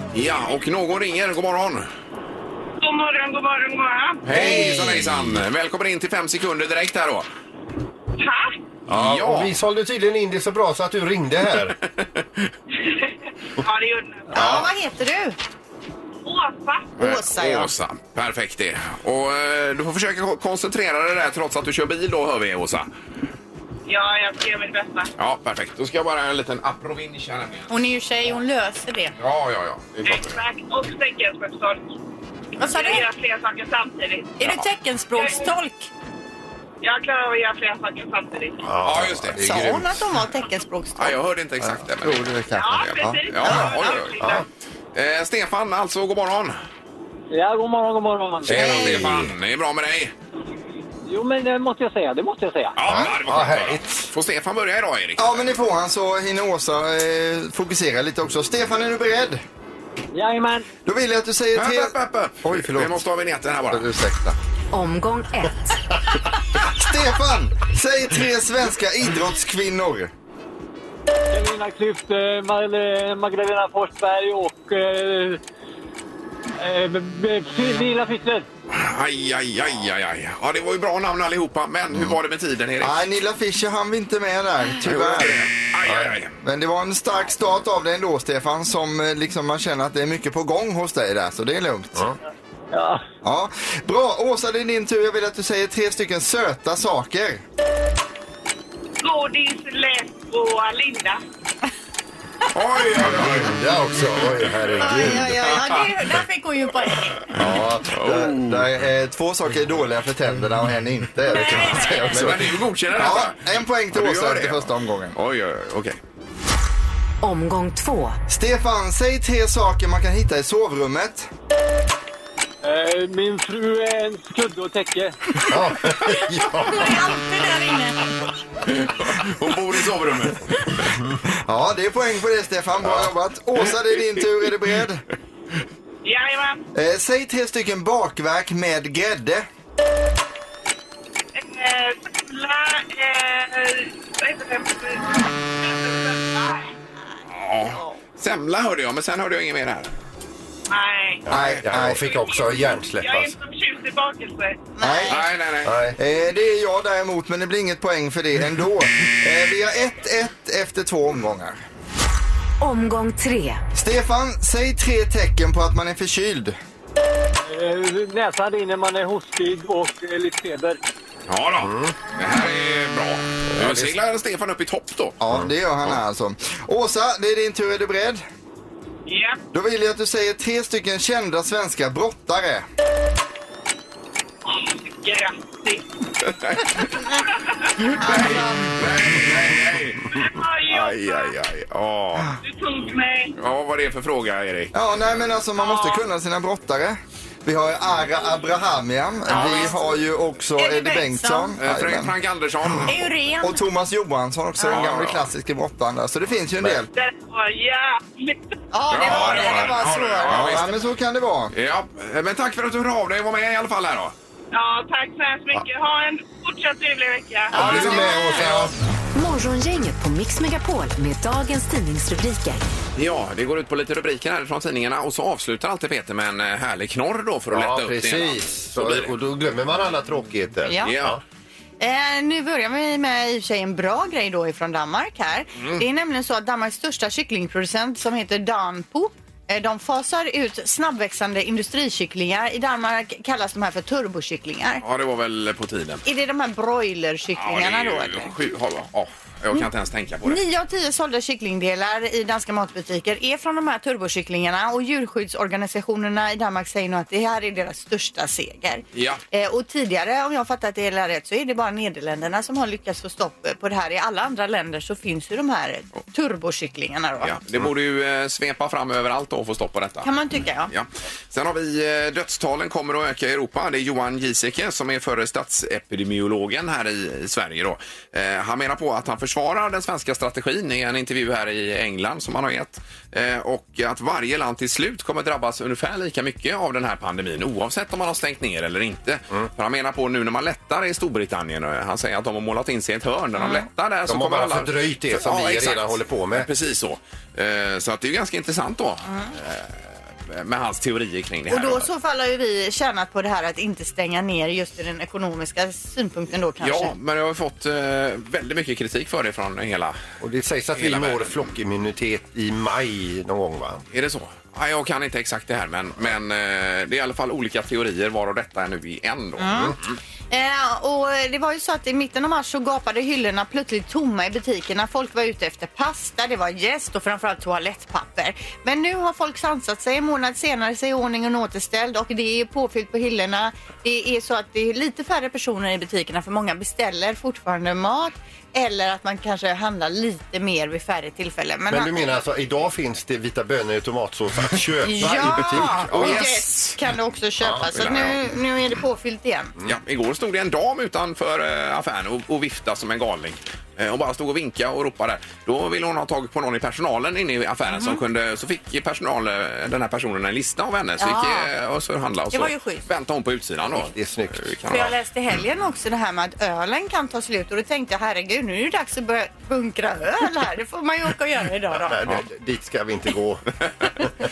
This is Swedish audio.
Ja, och någon ringer. God morgon! God morgon, god morgon, god morgon. Hej! Hejsan, hejsan! Välkommen in till fem sekunder direkt här då. Tack. Ja, Ja. och vi sålde tydligen in det så bra så att du ringde här. Ja, det gjorde ni. Ja, vad heter du? Åsa. Åsa, ja. Eh, Åsa, perfekt det. Och eh, du får försöka ko- koncentrera dig där trots att du kör bil då, hör vi Åsa. Ja, jag ska göra mitt bästa. Ja, perfekt. Då ska jag bara göra en liten aprovinsch här nämligen. Hon är ju tjej, hon löser det. Ja, ja, ja. Det är klart. Exakt. Och teckenspråkstolk. Vad sa du? Jag gör flera saker samtidigt. Är du teckenspråkstolk? Jag klarar av att göra flera saker samtidigt. Ja, just det. är Sa grymt. hon att hon var Ja, teckenspråkstolk? jag hörde inte exakt det. Jo, det är Ja, kanske det. Ja. precis. Ja, oj, oj, oj. Eh, Stefan, alltså, god morgon. Ja, god morgon, god morgon. Tjena, Hej. Stefan. Det är bra med dig. Jo, men det måste jag säga, det måste jag säga. Ja, det var Ja, skönt. härligt. Får Stefan börja idag, Erik? Ja, men det får han så hinner Åsa eh, fokusera lite också. Stefan, är du beredd? Jajamän. Då vill jag att du säger Upp, till... upp, upp, upp. Oj, förlåt. Vi måste ha vignetten här bara. Ursäkta. Omgång ett. Stefan, säg tre svenska idrottskvinnor. Carolina Klüft, eh, Mag- eh, Magdalena Forsberg och eh, eh, b- b- Lila Fischer. Aj, aj, aj, aj, aj. Ja, det var ju bra namn allihopa, men Mm. hur var det med tiden, Erik? Nej, Nilla Fischer han vi inte med där, tyvärr. Aj, aj, aj. Men det var en stark start av dig ändå, Stefan, som eh, liksom man känner att det är mycket på gång hos dig där, så det är lugnt. Ja. Ja. Bra, Åsa, det är din tur. Jag vill att du säger tre stycken söta saker. Godis, läsk och linda. Oj, oj, oj. Ja också, oj Oj, herregud. oj, oj, ja, det, där fick hon ju poäng. Ja, oh. där, där, eh, två saker är dåliga för tänderna och en inte. Det kan man säga Men också. men du godkänner Ja, detta? en poäng till Ja, du Åsa gör det, efter ja. första omgången. Oj, oj, oj, okej. Omgång två. Stefan, säg tre saker man kan hitta i sovrummet. Eh, Min fru är en kudde och täcke. Ja, ja. Hon är alltid där inne. Hon bor i sovrummet. Ja, det är poäng på det Stefan. Bra jobbat. Åsa, det är din tur. Är du beredd? Jajamän. Eh, säg tre stycken bakverk med grädde. Eh, Semla, eh, vad heter det? Ja. Semla hörde jag, men sen hörde jag inget mer här. Nej. Nej, nej. Jag fick också hjärnsläpp Jag är inte alltså. så förtjust i bakelse. nej. Nej, nej, nej. Nej. Eh, det är jag däremot, men det blir inget poäng för det ändå. Eh, vi har 1-1 efter två omgångar. Omgång tre. Stefan, säg tre tecken på att man är förkyld. Eh, Näsan rinner, man är hostig och eh, lite feber. Ja då. Det här är bra. Nu seglar Stefan upp i topp då. Ja, det gör han här alltså. Åsa, det är din tur. Är du beredd? Ja. Då vill jag att du säger tre stycken kända svenska brottare. Grattis. Nej, nej, nej. Aj, Aj, aj, aj. Ja, Du tog mig. ja vad är det för fråga, Erik? Ja, nej men alltså man måste kunna sina brottare. Vi har ju Ara Abrahamian. vi har ju också Eddie Eddie Bengtsson. Bengtsson. Eh, Frank- Jajamän. Frank Andersson. Det är ju Och ren. Thomas Johansson också, den gamle klassiske brottaren där. Så det finns ju en del. Det var jävligt. Ja, det var det. Det var svårt. Ja, Ja, visst. men så kan det vara. Ja, eh, men tack för att du hörde av dig och var med i alla fall här då. Ja, tack så hemskt mycket. Ha en fortsatt trevlig vecka. Du är med Åsa. Morgongänget på Mix Megapol med dagens tidningsrubriker. Ja, det går ut på lite rubriker här från tidningarna och så avslutar alltid Peter med en eh, härlig knorr då för att Ja, lätta upp det hela. precis. Så blir det. Och då glömmer man alla tråkigheter. Ja. Ja. Eh, nu börjar vi med i och för sig en bra grej då ifrån Danmark här. Det är nämligen så att Danmarks största kycklingproducent som heter Danpo eh, de fasar ut snabbväxande industrikycklingar. I Danmark kallas de här för turbokycklingar. ja, det var väl på tiden. Är det de här Ja, det broilerkycklingarna är då? ju eller? sju- ja, ja, jag kan inte ens tänka på det. Nio av tio sålda kycklingdelar i danska matbutiker är från de här turbokycklingarna och djurskyddsorganisationerna i Danmark säger nog att det här är deras största seger. Ja. Eh, och tidigare, om jag har fattat det hela rätt, så är det bara Nederländerna som har lyckats få stopp på det här. I alla andra länder så finns ju de här turbokycklingarna då. Ja, det borde ju eh, svepa fram överallt då och få stopp på detta. Kan man tycka ja. Ja. Sen har vi eh, dödstalen kommer att öka i Europa. Det är Johan Giesecke som är före statsepidemiologen här i i Sverige. Då. Eh, han menar på att han försvarar den svenska strategin i en intervju här i England som han har gett. Eh, och att varje land till slut kommer drabbas ungefär lika mycket av den här pandemin oavsett om man har stängt ner eller inte. Mm. För han menar på nu när man lättar i Storbritannien, eh, han säger att de har målat in sig i ett hörn när de lättar där. så Mm. kommer har bara alla... fördröjt det som vi exakt. redan håller på med. Mm. Precis så. Eh, så att det är ju ganska intressant då. Eh, med hans teorier kring det här. Och då i så fall har ju vi tjänat på det här att inte stänga ner just i den ekonomiska synpunkten då kanske. Ja, men jag har fått eh, väldigt mycket kritik för det från hela... Och det sägs att vi Hela når världen. flockimmunitet i maj någon gång va? Är det så? Ja, jag kan inte exakt det här, men, men eh, det är i alla fall olika teorier varav detta är nu i en. Då. Mm. Eh, och det var ju så att i mitten av mars så gapade hyllorna plötsligt tomma i butikerna. Folk var ute efter pasta, det var jäst och framförallt toalettpapper. Men nu har folk sansat sig. En månad senare så är ordningen återställd och det är påfyllt på hyllorna. Det är så att det är lite färre personer i butikerna för många beställer fortfarande mat eller att man kanske handlar lite mer vid färre tillfällen. Men du menar alltså idag finns det vita bönor i tomatsås att köpa Ja, i butik? och Ja, yes. yes. kan du också köpa. Ja, så ja. nu, nu är det påfyllt igen. mm. Ja, igår stod det en dam utanför eh, affären och, och viftade som en galning. Eh, och bara stod och vinkade och ropade. Då ville hon ha tag på någon i personalen inne i affären som Mm. kunde... Så fick personal, eh, den här personen en lista av henne. Så Ja. gick eh, och så handlade och Det så var ju schysst. väntade hon på utsidan då. Det är snyggt. Eh, kan För jag vara- läste i helgen också det här med att ölen kan ta slut och då tänkte jag herregud nu är det dags att börja bunkra öl här. Det får man ju åka och göra idag då. Nej, det- dit ska vi inte gå.